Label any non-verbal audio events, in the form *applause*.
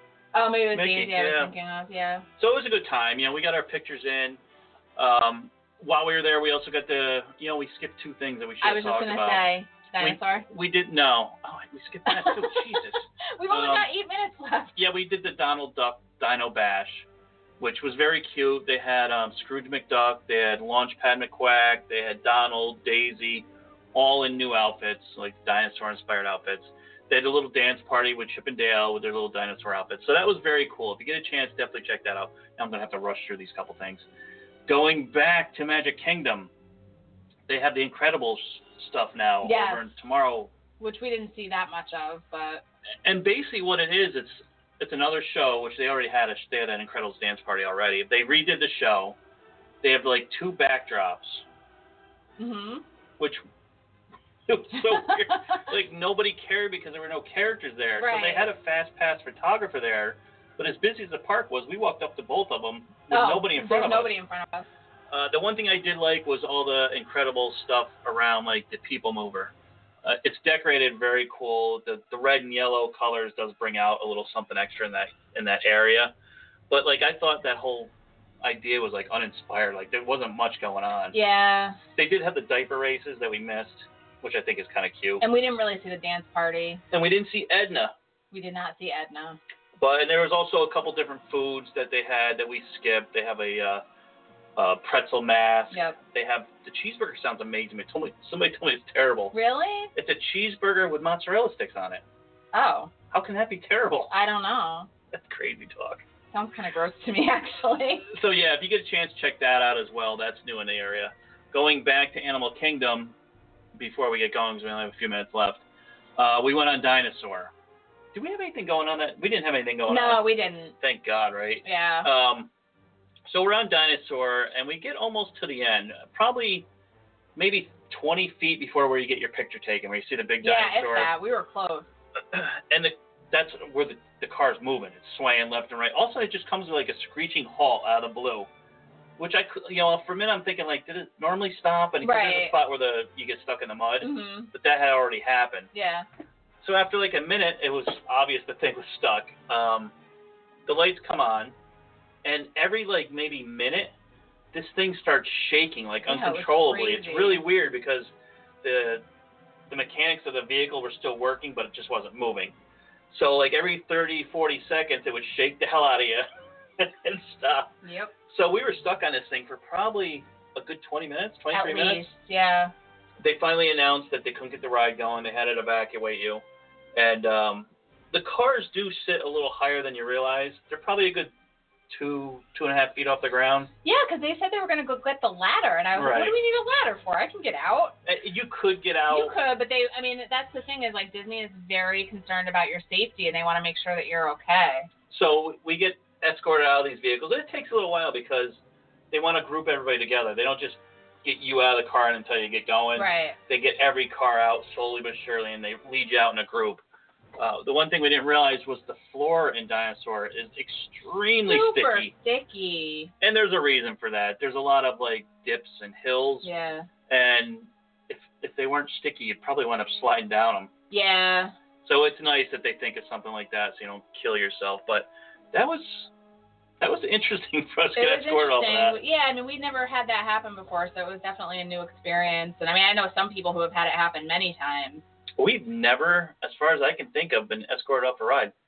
Oh, maybe it was Mickey, Daisy I was yeah. thinking of. Yeah. so it was a good time. You know, we got our pictures in. Um while we were there we also got the you know, we skipped two things that we should I have was just talked gonna about. say dinosaur. We didn't know. Oh, we skipped that *laughs* too. Jesus. We, have only um, got eight minutes left. Yeah, we did the Donald Duck Dino Bash, which was very cute. They had um, Scrooge McDuck, they had Launchpad McQuack, they had Donald, Daisy, all in new outfits, like dinosaur inspired outfits. They had a little dance party with Chip and Dale with their little dinosaur outfits. So that was very cool. If you get a chance, definitely check that out. Now I'm going to have to rush through these couple things. Going back to Magic Kingdom, they have the Incredibles stuff now Yes. over in tomorrow Which we didn't see that much of, but and basically what it is, it's it's another show which they already had a they had an Incredibles dance party already. They redid the show. They have like two backdrops, mhm. which *laughs* it was so *laughs* weird. like nobody cared because there were no characters there. So they Right. had a fast pass photographer there, but as busy as the park was, we walked up to both of them with Oh, nobody in there's front of us. nobody in front of us. Uh, the one thing I did like was all the incredible stuff around like the people mover. Uh, it's decorated very cool. The the red and yellow colors does bring out a little something extra in that in that area. But like I thought that whole idea was like uninspired. Like there wasn't much going on. Yeah. They did have the diaper races that we missed, which I think is kind of cute. And we didn't really see the dance party. And we didn't see Edna. We did not see Edna. But and there was also a couple different foods that they had that we skipped. They have a uh, uh, pretzel mask. Yep. They have the cheeseburger sounds amazing. But told me, somebody told me it's terrible. Really? It's a cheeseburger with mozzarella sticks on it. Oh, How can that be terrible? *laughs* I don't know. That's crazy talk. Sounds kind of gross to me, *laughs* actually. So yeah, if you get a chance, check that out as well. That's new in the area. Going back to Animal Kingdom, before we get going, 'cause we only have a few minutes left. Uh, we went on Dinosaur. Did we have anything going on that? We didn't have anything going no, on. we didn't. Thank God, right? Yeah. Um, so we're on dinosaur, and we get almost to the end, probably maybe 20 feet before where you get your picture taken, where you see the big yeah, it's dinosaur, that. We were close. *clears throat* and the, that's where the, the car's moving. It's swaying left and right. Also, it just comes to like a screeching halt out of the blue, which I, cou- you know, for a minute I'm thinking like, did it normally stop? And 'cause there's Right. a spot where the you get stuck in the mud, Mhm. but that had already happened. Yeah. So after like a minute, it was obvious the thing was stuck. Um, the lights come on, and every like maybe minute, this thing starts shaking like Yeah, it was uncontrollably. It's crazy. really weird because the the mechanics of the vehicle were still working, but it just wasn't moving. So like every 30, 40 seconds, it would shake the hell out of you *laughs* and stop. Yep. So we were stuck on this thing for probably a good 20 minutes, At 23 least. minutes Yeah. they finally announced that they couldn't get the ride going. They had it evacuate you, and um, the cars do sit a little higher than you realize. They're probably a good two two and a half feet off the ground. Yeah, because they said they were going to go get the ladder, and I was like, Right. what do we need a ladder for? I can get out. Uh, You could get out. You could, but they, I mean, that's the thing is like Disney is very concerned about your safety, and they want to make sure that you're okay. So we get escorted out of these vehicles. It takes a little while because they want to group everybody together. They don't just get you out of the car until you get going. right. They get every car out slowly but surely, and they lead you out in a group. Uh, the one thing we didn't realize was the floor in Dinosaur is extremely Super sticky, sticky. and there's a reason for that. There's a lot of like dips and hills, Yeah. and if if they weren't sticky, you'd probably wind up sliding down them. Yeah. So it's nice that they think of something like that so you don't kill yourself. But that was that was interesting *laughs* for us to It get was scored off of that. interesting. Yeah, I mean, we never had that happen before, so it was definitely a new experience. And I mean, I know some people who have had it happen many times. We've never, as far as I can think of, been escorted off a ride.